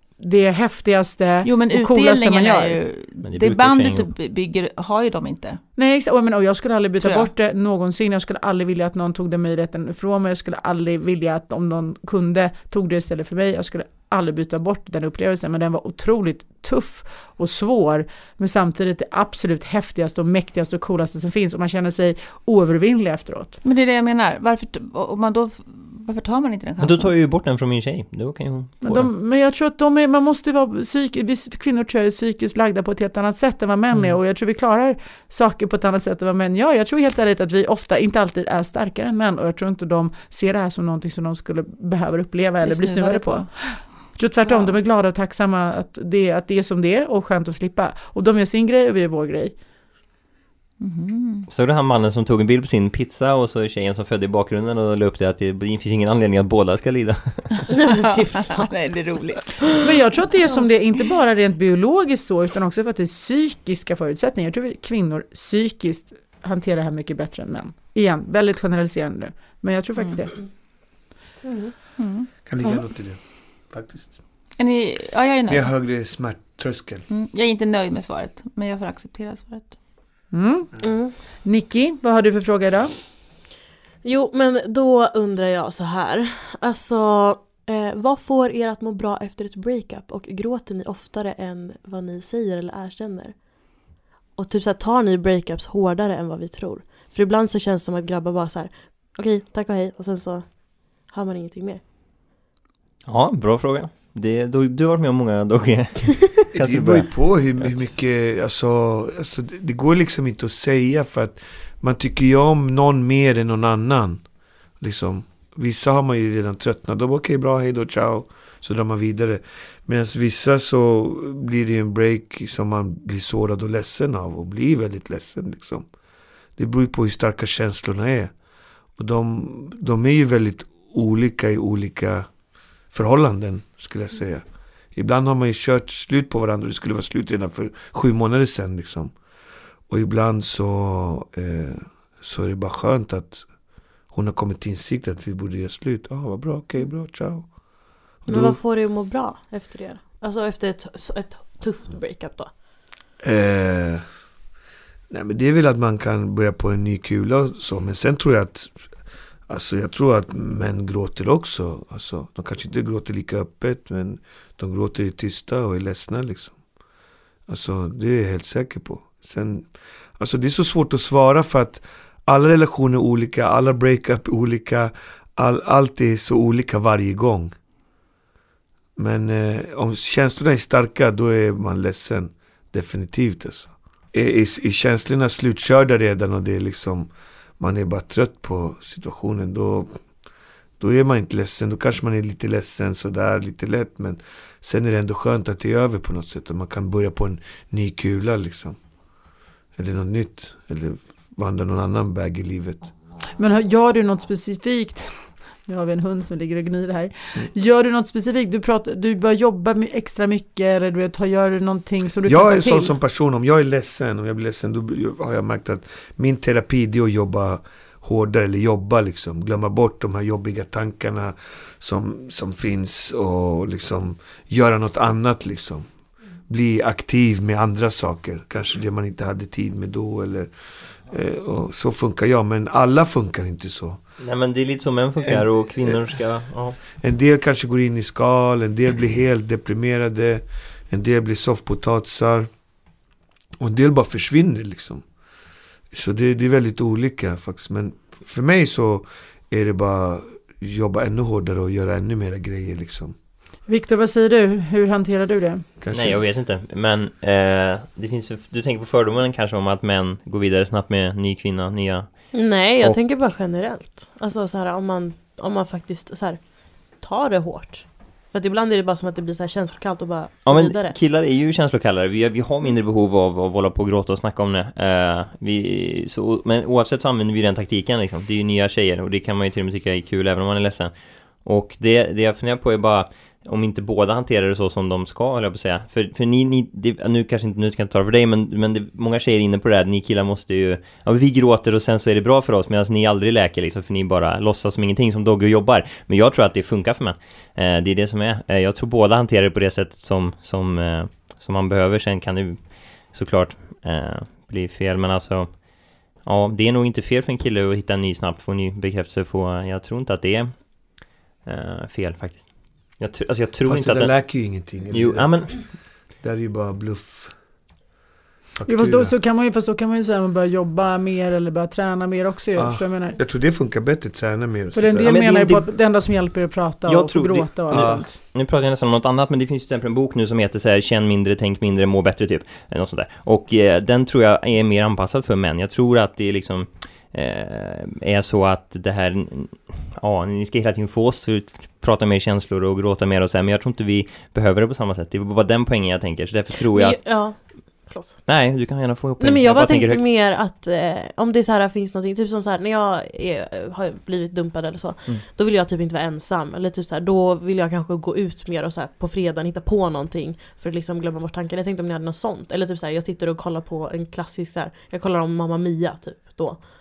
det häftigaste jo, men och coolaste man utdelningen gör. är ju... Men det Det, brukar bandet typ- kränga du by- bygger har ju de inte. Nej, exakt. Och, jag menar, och jag skulle aldrig byta Tror jag. bort det någonsin. Jag skulle aldrig vilja att någon tog den möjligheten ifrån mig. Jag skulle aldrig vilja att om någon kunde tog det istället för mig. Jag skulle aldrig byta bort den upplevelsen. Men den var otroligt tuff och svår. Men samtidigt det absolut häftigaste och mäktigaste och coolaste som finns. Och man känner sig oövervinnlig efteråt. Men det är det jag menar. Varför, t- och och man då, varför tar man inte den Men chansen? då tar jag ju bort den från min tjej. Då kan ju hon få Men, den. de, men jag tror att de är, man måste vara psyk, vi kvinnor tror jag är psykiskt lagda på ett helt annat sätt än vad män är. Mm. Och jag tror vi klarar saker på ett annat sätt än vad män gör. Jag tror helt ärligt att vi ofta, inte alltid är starkare än män. Och jag tror inte de ser det här som någonting som de skulle behöva uppleva eller bli snuvade på. Jag tror tvärtom, Ja. de är glada och tacksamma att det, att det är som det är och skönt att slippa. Och de gör sin grej och vi gör vår grej. Mhm. Såg du han mannen som tog en bild på sin pizza och så tjejen som födde i bakgrunden och la upp det att det, det finns ingen anledning att båda ska lida? Fy fan. Nej, det är roligt. Men jag tror att det är som det är, inte bara rent biologiskt så, utan också för att det är psykiska förutsättningar. Jag tror vi kvinnor psykiskt hanterar det här mycket bättre än män. Igen, väldigt generaliserande nu, men jag tror faktiskt det. Mm. Mm. Kan ligga något i det, faktiskt. Är ni, ja, jag är Ni har nöjd. högre smärttröskel. Mm. Jag är inte nöjd med svaret, men jag får acceptera svaret. Mm. Mm. Nicky, vad har du för fråga idag? Jo, men då undrar jag så här. Alltså, eh, vad får er att må bra efter ett breakup? Och gråter ni oftare än vad ni säger eller erkänner? Och typ så här, tar ni breakups hårdare än vad vi tror? För ibland så känns det som att grabbar bara så här, okej, tack och hej, och sen så hör man ingenting mer. Ja, bra fråga. Det, du, du har varit med om många Dogge. Kan du Det beror ju börja? på hur, hur mycket, alltså, alltså det, det går liksom inte att säga för att man tycker ju om någon mer än någon annan. Liksom, vissa har man ju redan tröttnat, de bara, okej bra, hej då, ciao. Så drar man vidare. Medan vissa så blir det ju en break som man blir sårad och ledsen av och blir väldigt ledsen liksom. Det beror ju på hur starka känslorna är. Och de, de är ju väldigt olika i olika förhållanden skulle jag säga. Ibland har man ju kört slut på varandra. Det skulle vara slut redan för sju månader sedan. Liksom. Och ibland så, eh, så är det bara skönt att hon har kommit till insikt att vi borde göra slut. Ja, vad bra. Okej, bra. Ciao. Och Men då, vad får er att må bra efter det? Alltså efter ett, ett tufft breakup då? eh, nej, men det är väl att man kan börja på en ny kula och så. Men sen tror jag att Alltså jag tror att män gråter också. Alltså, de kanske inte gråter lika öppet men de gråter i tysta och är ledsna liksom. Alltså det är jag helt säker på. Sen, alltså det är så svårt att svara för att alla relationer är olika, alla breakup är olika. All, allt är så olika varje gång. Men eh, om känslorna är starka då är man ledsen. Definitivt alltså. Är, är, är känslorna slutkörda redan och det är liksom man är bara trött på situationen då, då är man inte ledsen. Då kanske man är lite ledsen sådär, lite lätt. Men sen är det ändå skönt att det är över på något sätt. Och man kan börja på en ny kula liksom. Eller något nytt. Eller vandra någon annan väg i livet. Men har- gör du något specifikt? Nu har vi en hund som ligger och gnider här. Gör du något specifikt? Du, pratar, du börjar jobba my- extra mycket eller du vet, har- gör du någonting som du jag kan är ta en sån till? som person, om jag är ledsen, om jag blir ledsen, då har jag märkt att min terapi det är att jobba hårdare, eller jobba liksom, glömma bort de här jobbiga tankarna som, som finns och liksom göra något annat liksom. Bli aktiv med andra saker, kanske det man inte hade tid med då eller eh, och så funkar jag, men alla funkar inte så. Nej men det är lite så män funkar och kvinnor ska... Ja. En del kanske går in i skal, en del blir helt deprimerade, en del blir soffpotatisar. Och en del bara försvinner liksom. Så det, det är väldigt olika faktiskt. Men för mig så är det bara jobba ännu hårdare och göra ännu mera grejer liksom. Viktor, vad säger du? Hur hanterar du det? Kanske. Nej, jag vet inte. Men eh, det finns ju, du tänker på fördomen kanske om att män går vidare snabbt med ny kvinna, nya... Nej, jag Och- tänker bara generellt. Alltså så här, om man, om man faktiskt så här, tar det hårt. För att ibland är det bara som att det blir så här känslokallt och bara Ja ja, men vidare. killar är ju känslokallare, vi, vi har mindre behov av att hålla på och gråta och snacka om det. Eh, vi, så, men oavsett så använder vi den taktiken liksom. Det är ju nya tjejer och det kan man ju till och med tycka är kul även om man är ledsen. Och det, det jag funderar på är bara om inte båda hanterar det så som de ska, höll jag på att säga. För, för ni, ni det, nu kanske inte, nu ska jag inte tala för dig, men, men det, många tjejer är inne på det här, ni killar måste ju, ja vi gråter och sen så är det bra för oss, medan ni aldrig läker liksom, för ni bara låtsas som ingenting, som Dogge och jobbar. Men jag tror att det funkar för män. Eh, det är det som är. Eh, jag tror båda hanterar det på det sättet som, som, eh, som man behöver. Sen kan det ju såklart eh, bli fel, men alltså... Ja, det är nog inte fel för en kille att hitta en ny snabbt, få en ny bekräftelse, få... Jag tror inte att det är eh, fel faktiskt. Jag, tr- alltså jag tror Fast inte det att... där Den, läker ju ingenting. jo, ja men... Det där är ju bara bluff. Jo, fast, då, Faktura. så kan man ju, fast då kan man ju säga att man börjar jobba mer eller börja träna mer också. ju. Ah. Förstår du vad jag menar? Jag tror det funkar bättre, träna mer och För sånt en där. del Ja, men det- menar ju på det- att det enda som hjälper är att prata Jag och tror det- gråta och allt Ja. sånt. Nu pratar jag nästan om något annat, men det finns till exempel en bok nu som heter så här, Känn mindre, tänk mindre, må bättre typ. Eh, Något sånt där. Och eh, den tror jag är mer anpassad för män. Jag tror att det är liksom eh, är så att det här, ja, ni ska hela tiden få oss att prata mer känslor och gråta mer och så här, men jag tror inte vi behöver det på samma sätt. Det är bara den poängen jag tänker, så därför tror jag att, Men- Ja, förlåt. nej, du kan gärna få ihop Nej men jag, bara tänkte högt. mer att eh, om det är så här finns någonting, typ som så här när jag är, har blivit dumpad eller så, Mm. då vill jag typ inte vara ensam. Eller typ så här, då vill jag kanske gå ut mer och så här på fredagen hitta på någonting för att liksom glömma bort tanken. Jag tänkte om ni hade något sånt. Eller typ så här, jag sitter och kollar på en klassisk så här, jag kollar om Mamma Mia typ då.